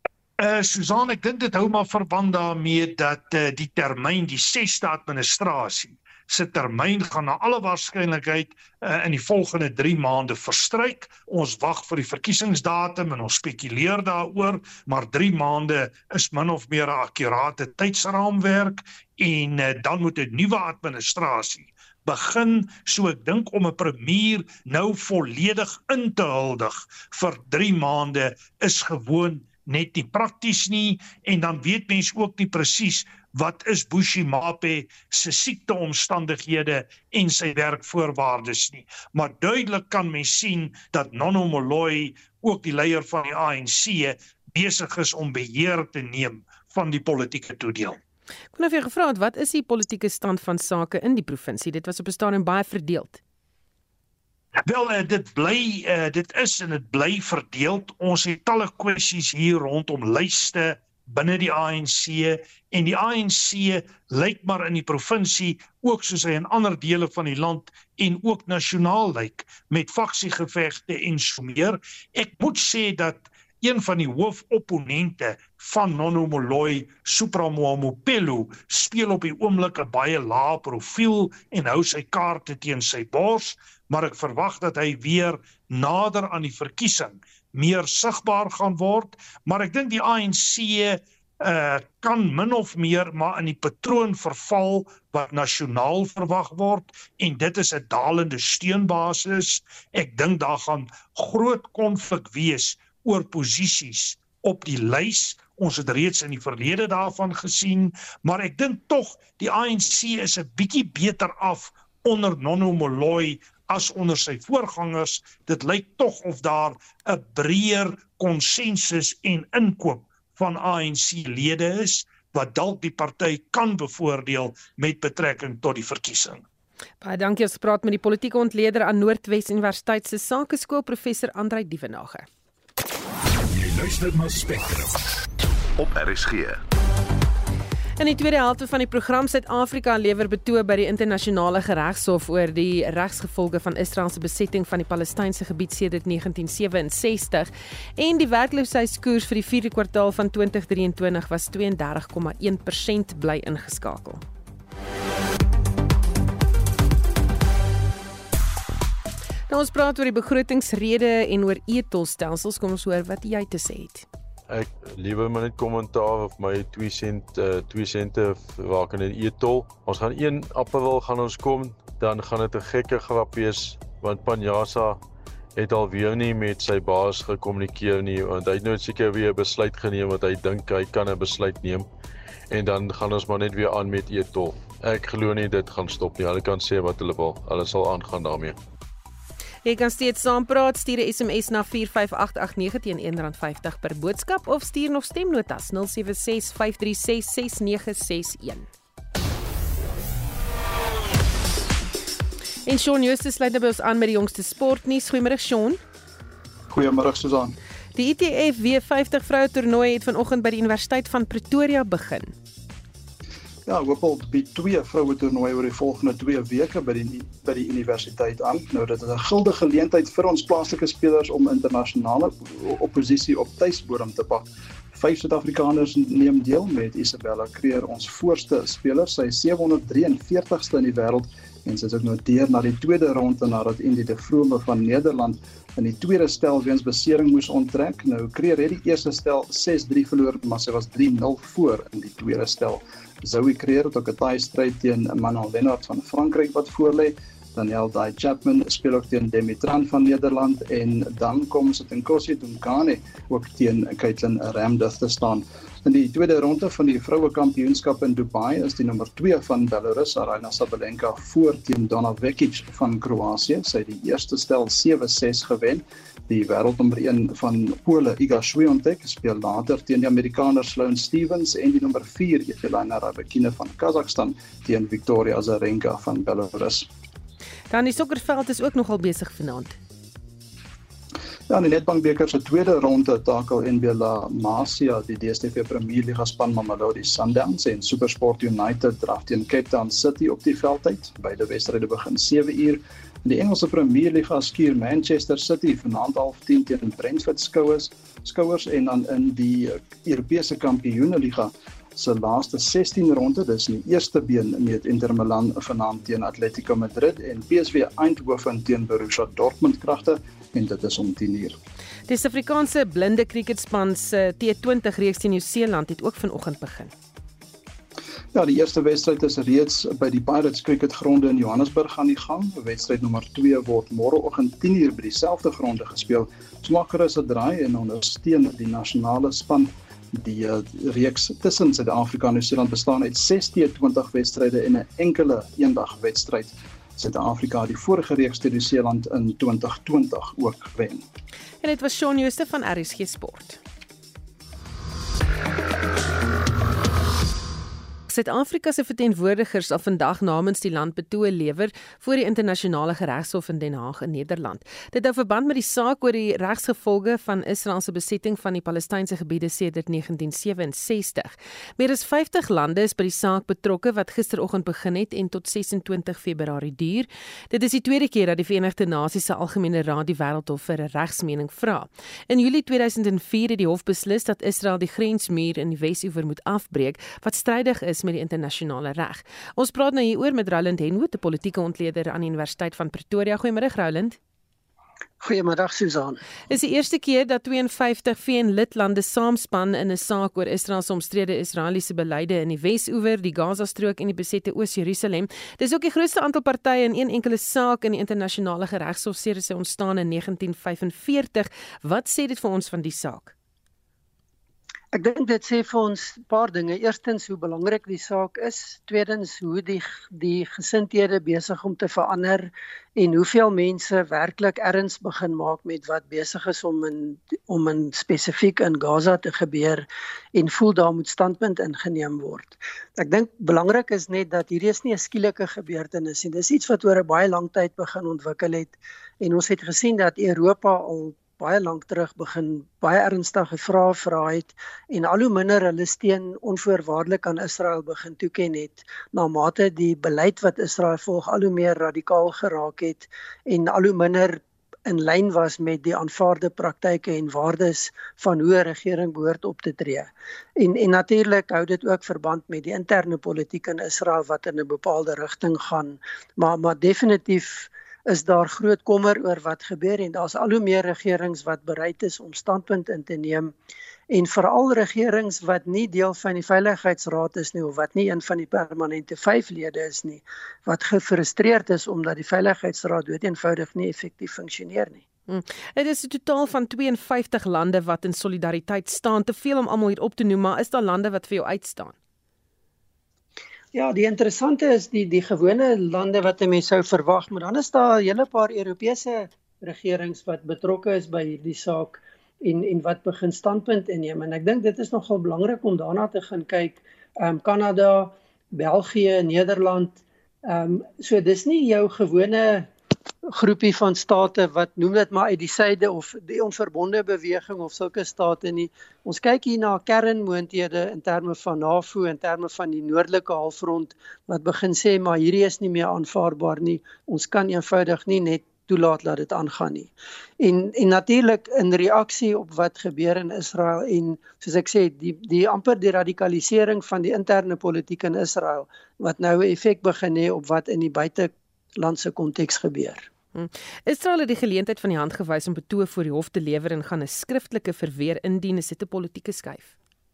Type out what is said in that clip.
Uh Susan, ek dink dit hou maar verband daarmee dat uh, die termyn die 6ste administrasie se termyn gaan na alle waarskynlikheid uh, in die volgende 3 maande verstryk. Ons wag vir die verkiesingsdatum en ons spekuleer daaroor, maar 3 maande is min of meer 'n akkurate tydsraamwerk en uh, dan moet 'n nuwe administrasie begin so ek dink om 'n premier nou volledig in te huldig vir 3 maande is gewoon net nie prakties nie en dan weet mense ook nie presies wat is Bushimape se siekteomstandighede en sy werkvoorwaardes nie. Maar duidelik kan mens sien dat Nono Moloi, ook die leier van die ANC, besig is om beheer te neem van die politieke toedeel. Ek wil nou vir gevra het wat is die politieke stand van sake in die provinsie? Dit was op 'n stadium baie verdeeld. Wel uh, dit bly uh, dit is en dit bly verdeel. Ons het talle kwessies hier rondom lyste binne die ANC en die ANC lyk maar in die provinsie ook soos hy in ander dele van die land en ook nasionaal lyk met faksiegevegte en so meer. Ek moet sê dat een van die hoofopponente van Nono Moloi, Supramamopelo, speel op die oomblik 'n baie lae profiel en hou sy kaarte teen sy bors, maar ek verwag dat hy weer nader aan die verkiesing meer sigbaar gaan word, maar ek dink die ANC uh kan min of meer maar in die patroon verval wat nasionaal verwag word en dit is 'n dalende steunbasis. Ek dink daar gaan groot konflik wees oor posisies op die lys. Ons het reeds in die verlede daarvan gesien, maar ek dink tog die ANC is 'n bietjie beter af onder Nono Moloi as onder sy voorgangers. Dit lyk tog of daar 'n breër konsensus en inkoop van ANC lede is wat dalk die party kan bevoordeel met betrekking tot die verkiesing. Baie dankie ons praat met die politieke ontleder aan Noordwes Universiteit se Sakeskool professor Andrei Dievenage. Jy luister na Spectrum op RSG. In die tweede helfte van die program Suid-Afrika lewer betoog by die internasionale geregshof oor die regsgevolge van Israel se besetting van die Palestynse gebied sedert 1967 en die werkloosheidskoers vir die 4de kwartaal van 2023 was 32,1% bly ingeskakel. Nou ons praat oor die begrotingsrede en oor etolstelsels. Kom ons hoor wat jy te sê het ek liewe maar net kommentaar of my 2 sent uh, 2 sente raak in 'n etol. Ons gaan een appelwil gaan ons kom, dan gaan dit 'n gekke grap wees want Panjasa het alweer nie met sy baas gekommunikeer nie want hy het nou seker weer 'n besluit geneem wat hy dink hy kan 'n besluit neem en dan gaan ons maar net weer aan met etol. Ek glo nie dit gaan stop nie. Hulle kan sê wat hulle wil. Hulle sal aangaan daarmee. Jy kan steeds saampraat, stuur 'n SMS na 45889 teen R1.50 per boodskap of stuur nog stemnotas 0765366961. En Shaun Justus sluit nou by ons aan met die jongste sportnuus. Goeiemôre Shaun. Goeiemôre Susan. Die ITF W50 vroue toernooi het vanoggend by die Universiteit van Pretoria begin. Ja, Wipple bied twee vroue toernooie oor die volgende 2 weke by die by die universiteit aan. Nou dit is 'n guldige geleentheid vir ons plaaslike spelers om internasionale oppositie op tuisbodem te pak. Vyf Suid-Afrikaners neem deel met Isabella Creer, ons voorste speler. Sy is 743ste in die wêreld en sy is ook deur na die tweede ronde nadat Indie de Vrome van Nederland in die tweede stel weens besering moes onttrek. Nou Creer het die eerste stel 6-3 verloor, maar sy was 3-0 voor in die tweede stel. Zoe Creer het ook 'n taai stryd teen Manuel Lennard van Frankryk wat voorlê. Daniel Dai Chapman speel ook teen Demitran van Nederland en dan kom sit in Kossie Dunkane ook teen Caitlin Ramduff te staan. In die tweede ronde van die vroue kampioenskap in Dubai is die nommer 2 van Belarus Aryna Sabalenka voor teen Donna Vekic van Kroasie. Sy het die eerste stel 7-6 gewen die wêreldnommer 1 van Pole Iga Swiatek speel later teen die Amerikaner Sloane Stevens en die nommer 4 Jelena Rybakina van Kazakhstan teen Victoria Azarenka van Belarus. Dan die sokkerveld is ook nogal besig vanaand. Ja, die Nedbank beker se tweede ronde takel NB La Masia die DStv Premier Liga span Mamelodi Sundowns en SuperSport United draf teen Cape Town City op die veldtyd. Beide wedstryde begin 7 uur. In die Engelse Premier Liga skuur Manchester City vanaand half 10 teen Brentford skouers skouers en dan in die Europese Kampioenligga se laaste 16 ronde dis in die eerste been met Inter Milan vanaand teen Atletico Madrid en PSV Eindhoven teen Borussia Dortmund kragte en dit is om 10:00. Die Suid-Afrikaanse blinde kriketspan se T20 reeks teen Nieu-Seeland het ook vanoggend begin. Ja, die eerste wedstryd is reeds by die Pirates Cricketgronde in Johannesburg aan die gang. Wedstryd nommer 2 word môreoggend 10:00 by dieselfde gronde gespeel. Smaker is 'n draai en ondersteun die nasionale span. Die uh, reeks tussen Suid-Afrika en Nieu-Seeland bestaan uit 6 T20 wedstryde en 'n enkele eendag wedstryd. Suid-Afrika het die vorige reeks teen Nieu-Seeland in 2020 ook gewen. En dit was Shaun Jooste van RSG Sport. Suid-Afrika se verteenwoordigers sal vandag namens die land betoë lewer voor die internasionale geregshof in Den Haag in Nederland. Dit hou verband met die saak oor die regsgevolge van Israel se besetting van die Palestynse gebiede sedert 1967. Meer as 50 lande is by die saak betrokke wat gisteroggend begin het en tot 26 Februarie duur. Dit is die tweede keer dat die Verenigde Nasies se Algemene Raad die Wêreldhof vir 'n regsmening vra. In Julie 2004 het die hof beslis dat Israel die grensmuur in die Wes-oewer moet afbreek wat strydig is met die internasionale reg. Ons praat nou hieroor met Roland Henwood, 'n politieke ontleder aan die Universiteit van Pretoria. Goeiemôre Roland. Goeiemiddag Susan. Is die eerste keer dat 52 VN-lidlande saamspan in 'n saak oor Israel se omstrede Israeliese beleide in die Wes-oewer, die Gaza-strook en die besette Oos-Jerusalem. Dis ook die grootste aantal partye in een enkele saak in die internasionale regshof sedert sy ontstaan in 1945. Wat sê dit vir ons van die saak? Ek dink dit sê vir ons 'n paar dinge. Eerstens hoe belangrik die saak is, tweedens hoe die die gesindhede besig om te verander en hoeveel mense werklik erns begin maak met wat besig is om in om in spesifiek in Gaza te gebeur en voel daar moet standpunt ingeneem word. Ek dink belangrik is net dat hierdie is nie 'n skielike gebeurtenis nie. Dis iets wat oor 'n baie lang tyd begin ontwikkel het en ons het gesien dat Europa al baie lank terug begin baie ernstige vrae vra het en al hoe minder hulle steun onvoorwaardelik aan Israel begin toeken het na mate die beleid wat Israel volg al hoe meer radikaal geraak het en al hoe minder in lyn was met die aanvaarde praktyke en waardes van hoe 'n regering behoort op te tree. En en natuurlik hou dit ook verband met die interne politiek in Israel wat in 'n bepaalde rigting gaan, maar maar definitief is daar groot kommer oor wat gebeur en daar's al hoe meer regerings wat bereid is om standpunt in te neem en veral regerings wat nie deel van die veiligheidsraad is nie of wat nie een van die permanente 5 lede is nie wat gefrustreerd is omdat die veiligheidsraad doeteenvoudig nie effektief funksioneer nie. Hmm. Dit is 'n totaal van 52 lande wat in solidariteit staan. Te veel om almal hier op te noem, maar is daar lande wat vir jou uitstaan? Ja, die interessante is die die gewone lande wat 'n mens sou verwag, maar dan is daar 'n hele paar Europese regerings wat betrokke is by hierdie saak en en wat begin standpunt inneem en ek dink dit is nogal belangrik om daarna te gaan kyk. Ehm um, Kanada, België, Nederland. Ehm um, so dis nie jou gewone groepie van state wat noem dit maar uit die suide of die onverbonde beweging of sulke state nie. Ons kyk hier na kernmoonthede in terme van NAVO en in terme van die noordelike halfrond wat begin sê maar hierdie is nie meer aanvaarbaar nie. Ons kan eenvoudig nie net toelaat dat dit aangaan nie. En en natuurlik in reaksie op wat gebeur in Israel en soos ek sê die die amper die radikalisering van die interne politiek in Israel wat nou 'n effek begin hê op wat in die buitelandse konteks gebeur. Hmm. Israel het die geleentheid van die hand gewys om betoë voor die hof te lewer en gaan 'n skriftelike verweer indien is dit 'n politieke skuif.